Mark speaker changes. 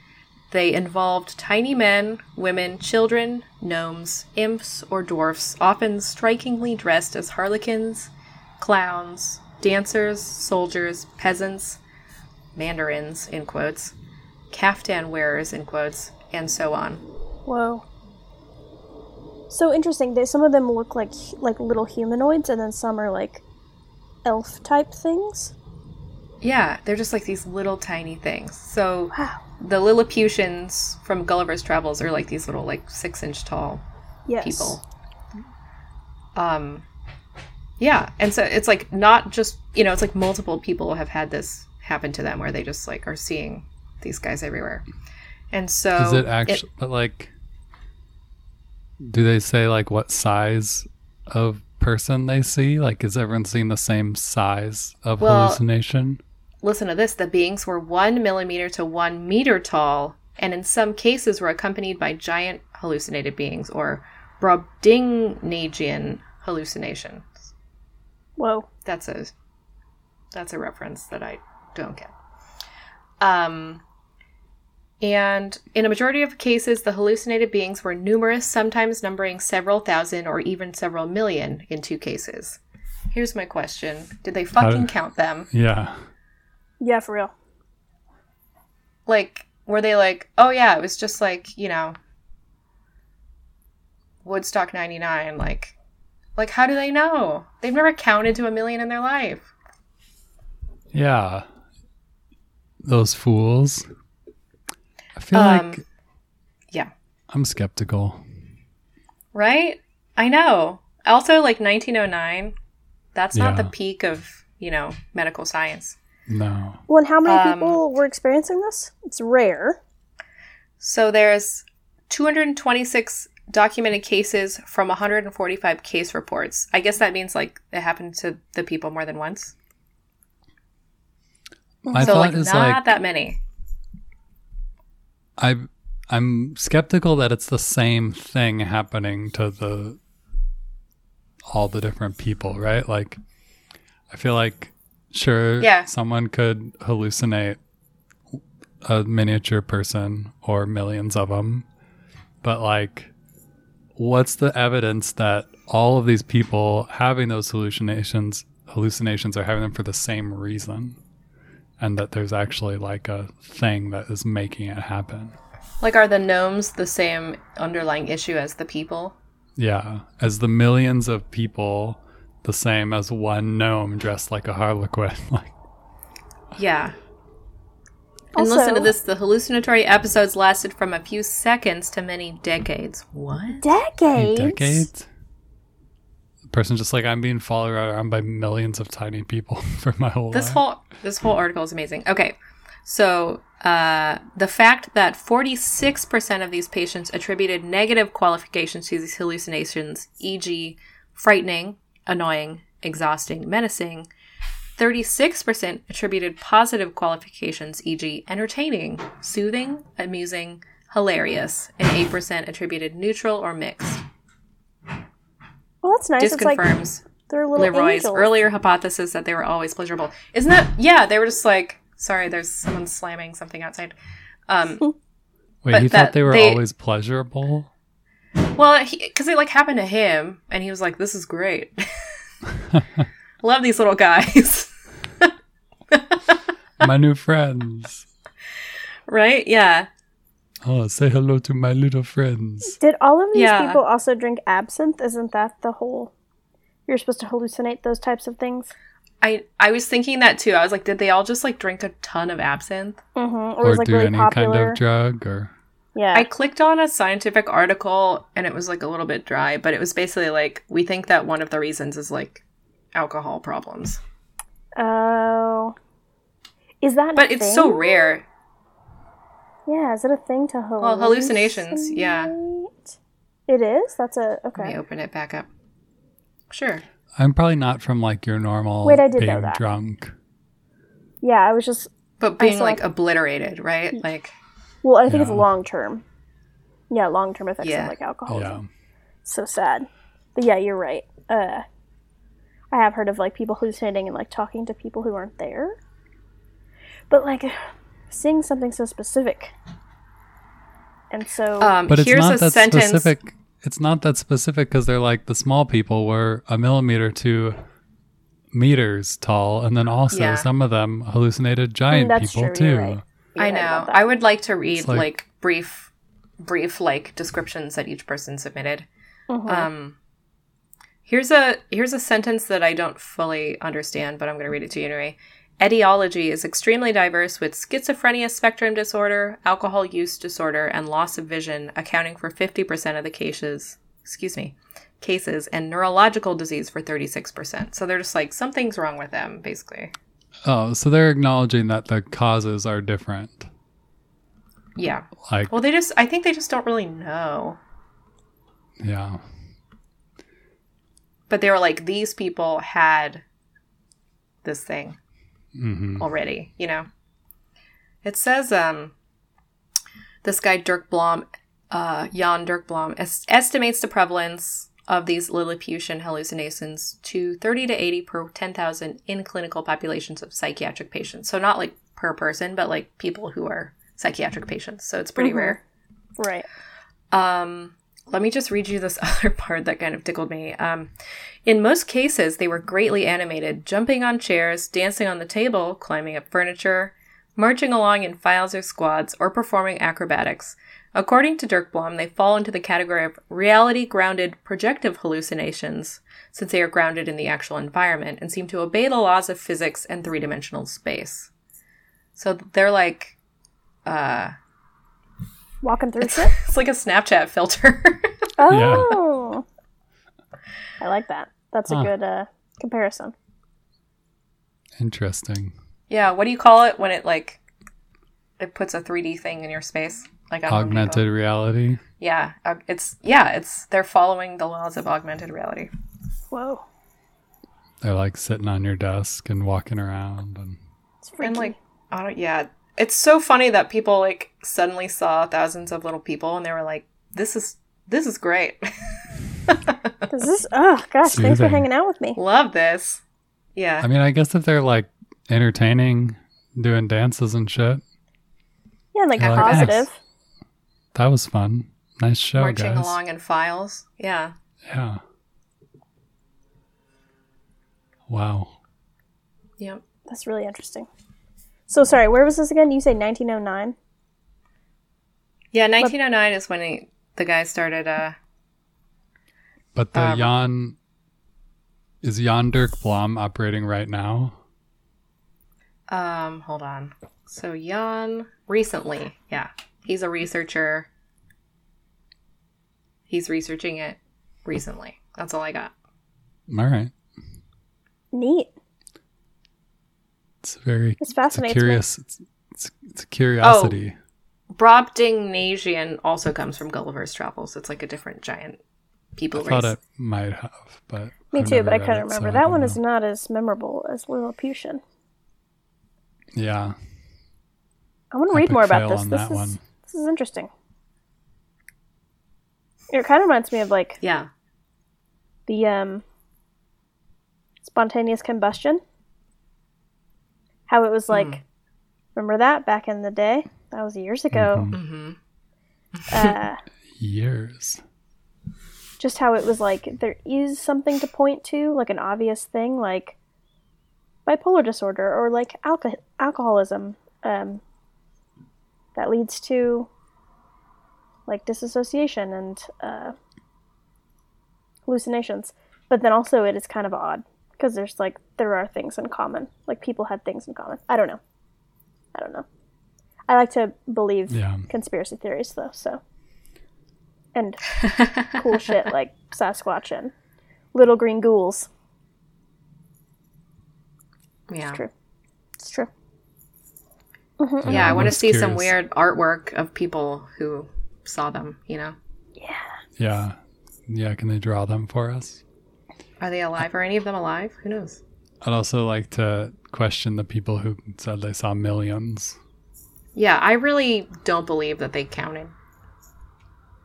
Speaker 1: They involved tiny men, women, children, gnomes, imps, or dwarfs, often strikingly dressed as harlequins, clowns, dancers, soldiers, peasants, mandarins, in quotes, caftan wearers, in quotes, and so on.
Speaker 2: Whoa. So interesting. They, some of them look like hu- like little humanoids, and then some are like elf type things.
Speaker 1: Yeah, they're just like these little tiny things. So
Speaker 2: Wow.
Speaker 1: the Lilliputians from Gulliver's Travels are like these little, like, six inch tall
Speaker 2: Yes.
Speaker 1: people. Um, yeah, and so it's like not just you know it's like multiple people have had this happen to them where they just like are seeing these guys everywhere, and so
Speaker 3: Is it actually but like do they say like what size of person they see? Like is everyone seeing the same size of
Speaker 1: Well-
Speaker 3: hallucination?
Speaker 1: listen to this: the beings were one millimeter to one meter tall, and in some cases were accompanied by giant hallucinated beings or Brobdingnagian hallucination.
Speaker 2: Whoa.
Speaker 1: That's a that's a reference that I don't get. Um, and in a majority of cases, the hallucinated beings were numerous, sometimes numbering several thousand or even several million in two cases. Here's my question: Did they
Speaker 3: How
Speaker 1: fucking
Speaker 3: did-
Speaker 1: count them?
Speaker 3: Yeah.
Speaker 2: Yeah, for real.
Speaker 1: Like, were they like, oh yeah, it was just like you know, Woodstock '99? Like, like how do they know? They've never counted to a million in their life.
Speaker 3: Yeah. Those fools. I feel
Speaker 1: Um,
Speaker 3: like
Speaker 1: yeah.
Speaker 3: I'm skeptical.
Speaker 1: Right? I know. Also, like 1909, that's not
Speaker 3: Yeah.
Speaker 1: the peak of, you know, medical science.
Speaker 3: No.
Speaker 2: Well, and how many
Speaker 1: Um,
Speaker 2: people were experiencing this? It's rare.
Speaker 1: So there's 226 documented cases from 145 case reports. I guess that means like it happened to the people more than once.
Speaker 3: My
Speaker 1: so
Speaker 3: thought
Speaker 1: like
Speaker 3: is
Speaker 1: not
Speaker 3: like
Speaker 1: that many.
Speaker 3: I I'm skeptical that it's the same thing happening to the all the different people, right? Like I feel like sure
Speaker 1: Yeah.
Speaker 3: someone could hallucinate a miniature person or millions of them, but like what's the evidence that all of these people having those hallucinations hallucinations are having them for the same reason? And that there's actually like a thing that is making it happen.
Speaker 1: Like are the gnomes the same underlying issue as the people?
Speaker 3: Yeah, as the millions of people, the same as one gnome dressed like a harlequin. Like,
Speaker 1: Yeah. And listen to
Speaker 2: Also-
Speaker 1: this. The hallucinatory episodes lasted from a few seconds to many decades. What?
Speaker 2: Decades.
Speaker 3: decades? The person just like, I'm being followed around by millions of tiny people for my whole
Speaker 1: this
Speaker 3: life.
Speaker 1: whole this whole article is amazing okay so uh, the fact that 46% of these patients attributed negative qualifications to these hallucinations e.g frightening annoying exhausting menacing 36% attributed positive qualifications e.g entertaining soothing amusing hilarious and 8% attributed neutral or mixed
Speaker 2: Well, that's nice. It's like
Speaker 1: disconfirms
Speaker 2: they're little
Speaker 1: Leroy's
Speaker 2: angels.
Speaker 1: earlier hypothesis that they were always pleasurable. Isn't that? Yeah, they were just like, sorry, there's someone slamming something outside. Um,
Speaker 3: Wait,
Speaker 1: but
Speaker 3: he thought
Speaker 1: that
Speaker 3: they were
Speaker 1: they-
Speaker 3: always pleasurable?
Speaker 1: well, because it like happened to him, and he was like, "This is great. Love these little guys."
Speaker 3: my new friends.
Speaker 1: right? Yeah.
Speaker 3: Oh, say hello to my little friends.
Speaker 2: Did all of these
Speaker 1: Yeah.
Speaker 2: people also drink absinthe? Isn't that the whole? You're supposed to hallucinate those types of things.
Speaker 1: I I was thinking that too. I was like, did they all just like drink a ton of absinthe?
Speaker 2: Mm-hmm. Or,
Speaker 3: Or
Speaker 2: was like
Speaker 3: do
Speaker 2: really
Speaker 3: any
Speaker 2: popular.
Speaker 3: kind of drug or.
Speaker 2: yeah.
Speaker 1: I clicked on a scientific article and it was like a little bit dry, but it was basically like we think that one of the reasons is like alcohol problems.
Speaker 2: Oh. is that? a
Speaker 1: But it's so
Speaker 2: thing?
Speaker 1: rare.
Speaker 2: Yeah, is it a thing to hallucinate?
Speaker 1: Well, Oh, hallucinations, yeah.
Speaker 2: It is. That's a
Speaker 1: Let
Speaker 2: okay.
Speaker 1: me open it back up. Sure.
Speaker 3: I'm probably not from like your normal
Speaker 2: Wait, I did know
Speaker 3: being
Speaker 2: that.
Speaker 3: drunk.
Speaker 2: Yeah, I was just.
Speaker 1: But being
Speaker 2: saw
Speaker 1: like
Speaker 2: it.
Speaker 1: obliterated, right? Like
Speaker 2: Well, I think it's
Speaker 3: Yeah.
Speaker 2: long term. Yeah, long term effects
Speaker 1: Yeah.
Speaker 2: of like
Speaker 3: Yeah.
Speaker 2: alcoholism. So sad. But yeah, you're right. Uh, I have heard of like people hallucinating and like talking to people who aren't there. But like seeing something so specific. And so
Speaker 1: Um,
Speaker 3: But it's
Speaker 1: here's
Speaker 3: not
Speaker 1: a
Speaker 3: that
Speaker 1: sentence.
Speaker 3: specific. It's not that specific because they're like the small people were a millimeter to meters tall, and then also
Speaker 1: Yeah. Mm,
Speaker 3: some of them hallucinated giant
Speaker 2: that's
Speaker 3: people
Speaker 2: true,
Speaker 3: too.
Speaker 2: you're right. You're
Speaker 1: I
Speaker 2: right
Speaker 1: know.
Speaker 2: about that.
Speaker 1: I would like to read
Speaker 3: It's
Speaker 1: like,
Speaker 3: like-
Speaker 1: brief, brief like descriptions that each person submitted.
Speaker 2: Mhm.
Speaker 1: Um, here's a here's a sentence that I don't fully understand, but I'm going to read it to you anyway. Etiology is extremely diverse, with schizophrenia spectrum disorder, alcohol use disorder, and loss of vision accounting for 50% of the cases. Excuse me, cases, and neurological disease for 36%. So they're just like something's wrong with them, basically.
Speaker 3: Oh, so they're acknowledging that the causes are different.
Speaker 1: Yeah.
Speaker 3: Like,
Speaker 1: Well, they just I think they just don't really know.
Speaker 3: yeah,
Speaker 1: but they were like these people had this thing
Speaker 3: hmm
Speaker 1: already you know it says um this guy dirk blom uh jan dirk blom es- estimates the prevalence of these lilliputian hallucinations to 30 to 80 per 10,000 in clinical populations of psychiatric patients so not like per person but like people who are psychiatric patients so it's pretty
Speaker 2: Mhm.
Speaker 1: rare
Speaker 2: right.
Speaker 1: um, let me just read you this other part that kind of tickled me. Um, in most cases, they were greatly animated, jumping on chairs, dancing on the table, climbing up furniture, marching along in files or squads, or performing acrobatics. According to Dirk Blom, they fall into the category of reality grounded projective hallucinations, since they are grounded in the actual environment and seem to obey the laws of physics and three dimensional space. So they're like, uh,
Speaker 2: Walking through
Speaker 1: it's,
Speaker 2: shit.
Speaker 1: it's like a Snapchat filter.
Speaker 2: Oh. I like that. That's a
Speaker 3: Huh.
Speaker 2: good uh, comparison.
Speaker 3: interesting.
Speaker 1: Yeah, what do you call it when it like it puts a 3D thing in your space? Like on Home
Speaker 3: Augmented
Speaker 1: Depot?
Speaker 3: reality.
Speaker 1: Yeah, aug- it's yeah, it's they're following the laws of augmented reality.
Speaker 2: Whoa.
Speaker 3: They're like sitting on your desk and walking around, and
Speaker 2: It's freaky.
Speaker 1: And like I don't yeah, it's so funny that people like suddenly saw thousands of little people and they were like this is this is great.
Speaker 2: Does this? Oh gosh! Thanks for
Speaker 3: Soothing.
Speaker 2: hanging out with me.
Speaker 1: Love this.
Speaker 3: I
Speaker 1: Yeah.
Speaker 3: mean, I guess if they're like entertaining, doing dances and shit,
Speaker 2: Yeah, and, like
Speaker 3: I like that.
Speaker 2: positive.
Speaker 3: that was fun. Nice show,
Speaker 1: Marching
Speaker 3: guys.
Speaker 1: along in files. Yeah.
Speaker 3: Yeah. Wow.
Speaker 1: Yep.
Speaker 2: That's really interesting. So sorry, where was this again? You say 1909?
Speaker 1: Yeah, 1909 is when he, the guy started uh
Speaker 3: But the
Speaker 1: Um,
Speaker 3: Jan is Jan Dirk Blom operating right now?
Speaker 1: Um, hold on. So Jan recently, yeah, he's a researcher. He's researching it recently. That's all I got.
Speaker 3: All right.
Speaker 2: Neat.
Speaker 3: It's very
Speaker 2: This
Speaker 3: it's a
Speaker 2: fascinates Oh,
Speaker 3: curious it's, it's, it's a curiosity.
Speaker 1: Brobdingnagian also comes from Gulliver's Travels. It's like a different giant people
Speaker 3: I thought
Speaker 1: race.
Speaker 3: it might have, but
Speaker 2: me. Me
Speaker 3: I've
Speaker 2: too,
Speaker 3: never
Speaker 2: but I
Speaker 3: read
Speaker 2: couldn't
Speaker 3: it, so
Speaker 2: remember.
Speaker 3: I
Speaker 2: that
Speaker 3: don't
Speaker 2: one
Speaker 3: know.
Speaker 2: is not as memorable as Lilliputian.
Speaker 3: Yeah.
Speaker 2: I want to
Speaker 3: Epic
Speaker 2: read more about
Speaker 3: fail
Speaker 2: this.
Speaker 3: on
Speaker 2: This
Speaker 3: that
Speaker 2: is
Speaker 3: one.
Speaker 2: this is interesting. It kind of reminds me of like
Speaker 1: Yeah.
Speaker 2: the um, spontaneous combustion. How it was like, remember that back in the day? That was years ago.
Speaker 3: Mhm.
Speaker 1: Mm-hmm.
Speaker 2: Uh,
Speaker 3: Years.
Speaker 2: just how it was like there is something to point to, like an obvious thing, like bipolar disorder or like alco- alcoholism um, that leads to like disassociation and uh, hallucinations. But then also it is kind of odd because there's like there are things in common, like people had things in common. I don't know. I don't know. I like to believe
Speaker 3: Yeah.
Speaker 2: conspiracy theories though, so and cool shit like Sasquatch and little green ghouls.
Speaker 1: Yeah.
Speaker 2: True. It's true.
Speaker 1: Yeah, I want to
Speaker 3: most
Speaker 1: see some
Speaker 3: curious.
Speaker 1: weird artwork of people who saw them, you know?
Speaker 3: Yeah. Yeah, can they draw them for us?
Speaker 1: Are they alive? Are any of them alive? Who knows?
Speaker 3: I'd also like to question the people who said they saw millions.
Speaker 1: Yeah, I really don't believe that they counted.